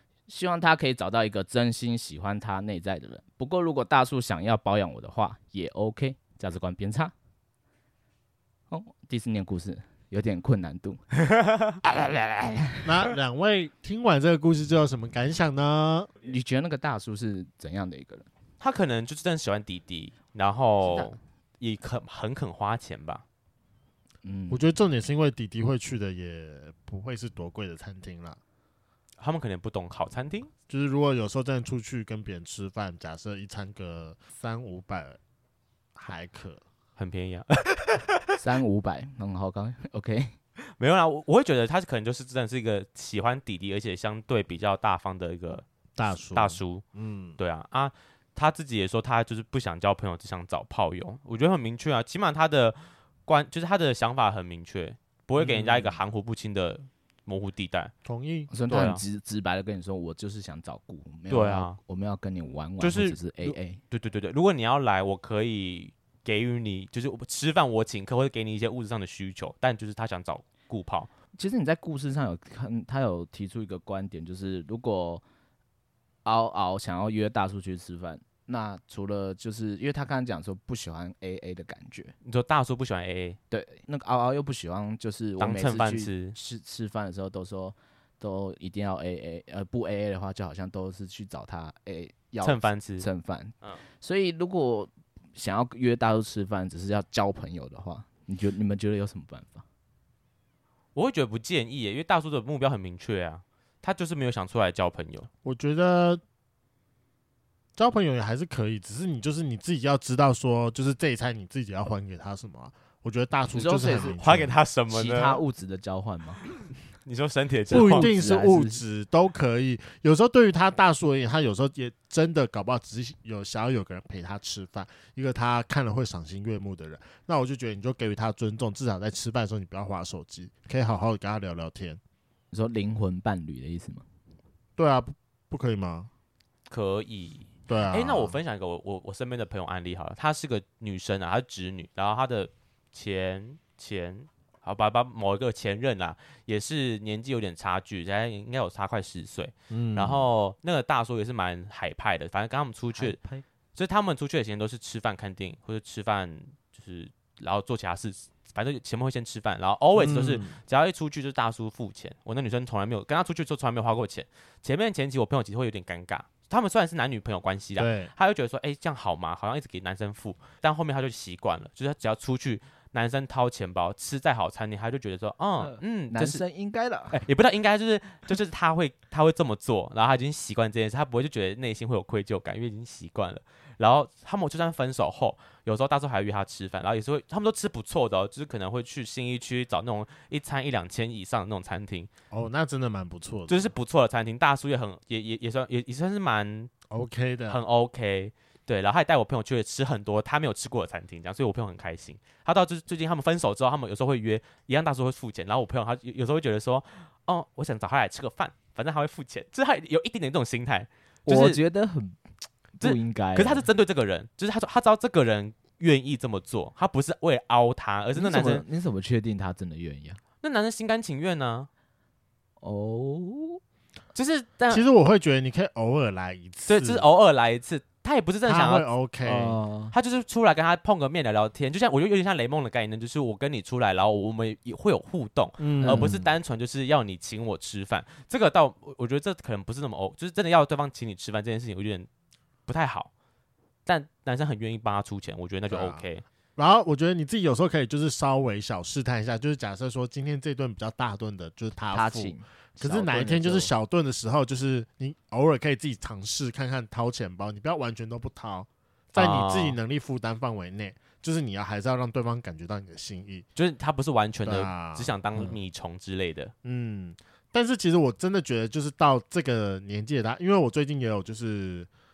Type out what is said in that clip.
希望他可以找到一个真心喜欢他内在的人。不过，如果大树想要包养我的话，也 OK，价值观偏差。哦，第四念故事有点困难度。那两位听完这个故事之后有什么感想呢？你觉得那个大叔是怎样的一个人？他可能就是真的喜欢迪迪，然是后的也肯很肯花钱吧。嗯我，觉得重点是因为弟弟会去的也不会是多贵的餐厅啦，他们可能不懂好餐厅，就是如果有时候真的出去跟别人吃饭，假设一餐个三五百还可，很便宜啊。 三五百，很好刚 OK。没有啦，我我会觉得他可能就是真的是一个喜欢弟弟，而且相对比较大方的一个大叔大，叔。嗯，对啊啊，他自己也说他就是不想交朋友，只想找炮友。我觉得很明确啊，起码他的观就是他的想法很明确，不会给人家一个嗯含糊不清的模糊地带。同意。所以对他啊很直、直白的跟你说，我就是想找顾，没有对要啊，我们要跟你玩玩，就是或者是 AA。对对对对，如果你要来，我可以给予你就是我吃饭我请客，或者给你一些物质上的需求，但就是他想找顾炮。其实你在故事上有看，他有提出一个观点，就是如果敖敖想要约大叔去吃饭，那除了就是因为他刚刚讲说不喜欢 A A 的感觉，你说大叔不喜欢 AA 对，那个敖敖又不喜欢，就是我当每蹭次饭去吃，吃吃饭的时候都说都一定要 A A，呃不 A A 的话就好像都是去找他 A 要蹭饭吃，蹭饭，嗯所以如果想要约大叔吃饭，只是要交朋友的话，你觉你们觉得有什么办法？我会觉得不建议耶，因为大叔的目标很明确啊，他就是没有想出来交朋友。我觉得交朋友也还是可以，只是你就是你自己要知道说，就是这一餐你自己要还给他什么啊、我觉得大叔你说就是是很明确还给，他什么嗯其呢？他物质的交换吗？你说身体的交不一换，啊定是物物质还质都可以。有时候对于他大叔而言，他有时候也真的搞不好只是有想要有个人陪他吃饭，一个他看了会赏心悦目的人。那我就觉得你就给予他尊重，至少在吃饭的时候你不要划手机，可以好好的跟他聊聊天。你说灵魂伴侣的意思吗？对啊，不不可以吗？可以。对啊。哎、那我分享一个我我我身边的朋友案例好了，她是个女生啊，她是直女，然后她的前前好吧吧某一个前任啊，也是年纪有点差距，大概应该有差快十岁，嗯然后那个大叔也是蛮海派的，反正跟他们出去，所以他们出去的时间都是吃饭、看电影，或者吃饭就是然后做其他事，反正前面会先吃饭，然后 always 都是、嗯只要一出去就是大叔付钱。我那女生从来没有跟他出去之后从来没有花过钱。前面前期我朋友其实会有点尴尬，他们虽然是男女朋友关系啦，对，他就觉得说，哎、这样好吗？好像一直给男生付，但后面他就习惯了，就是他只要出去。男生掏钱包，吃再好餐厅，他就觉得说，嗯呃嗯，就男是生应该了。哎、也不知道应该就是就是他会他会这么做，然后他已经习惯这件事，他不会就觉得内心会有愧疚感，因为已经习惯了。然后他们就算分手后，有时候大叔还约他吃饭，然后也是会他们都吃不错的、哦，就是可能会去新一区找那种一餐一两千以上的那种餐厅，哦，那真的蛮不错的，就是不错的餐厅。大叔也很也也也算也也算是蛮 OK 的，很 OK。对，然后他也带我朋友去吃很多他没有吃过的餐厅，这样，所以我朋友很开心。他到最最近他们分手之后，他们有时候会约，一样大叔会付钱，然后我朋友他有有时候会觉得说，哦，我想找他来吃个饭，反正他会付钱，就是他有一点点这种心态，就是我觉得很这不应哎该。啊可是他是针对这个人，就是他说他知道这个人愿意这么做，他不是为了凹他，而是那你男怎么生你怎么确定他真的愿意啊？那男生心甘情愿呢、哦，就是但其实我会觉得你可以偶尔来一次，对，就是偶尔来一次，他也不是真的想要他会 OK，、哎哦他就是出来跟他碰个面聊聊天，就像我觉得有点像雷梦的概念，就是我跟你出来，然后我们也会有互动，嗯而不是单纯就是要你请我吃饭。这个倒我我觉得这可能不是那么哦，就是真的要对方请你吃饭这件事情，我有点不太好。但男生很愿意帮他出钱，我觉得那就对啊 OK。然后我觉得你自己有时候可以就是稍微小试探一下，就是假设说今天这顿比较大顿的，就是他他付请，可是哪一天就是小顿的时候，就是你偶尔可以自己尝试看看掏钱包，你不要完全都不掏，在你自己能力负担范围内，就是你要还是要让对方感觉到你的心意。就是他不是完全对的啊只想当嗯米虫之类的，嗯，但是其实我真的觉得就是到这个年纪的他，因为我最近也有就是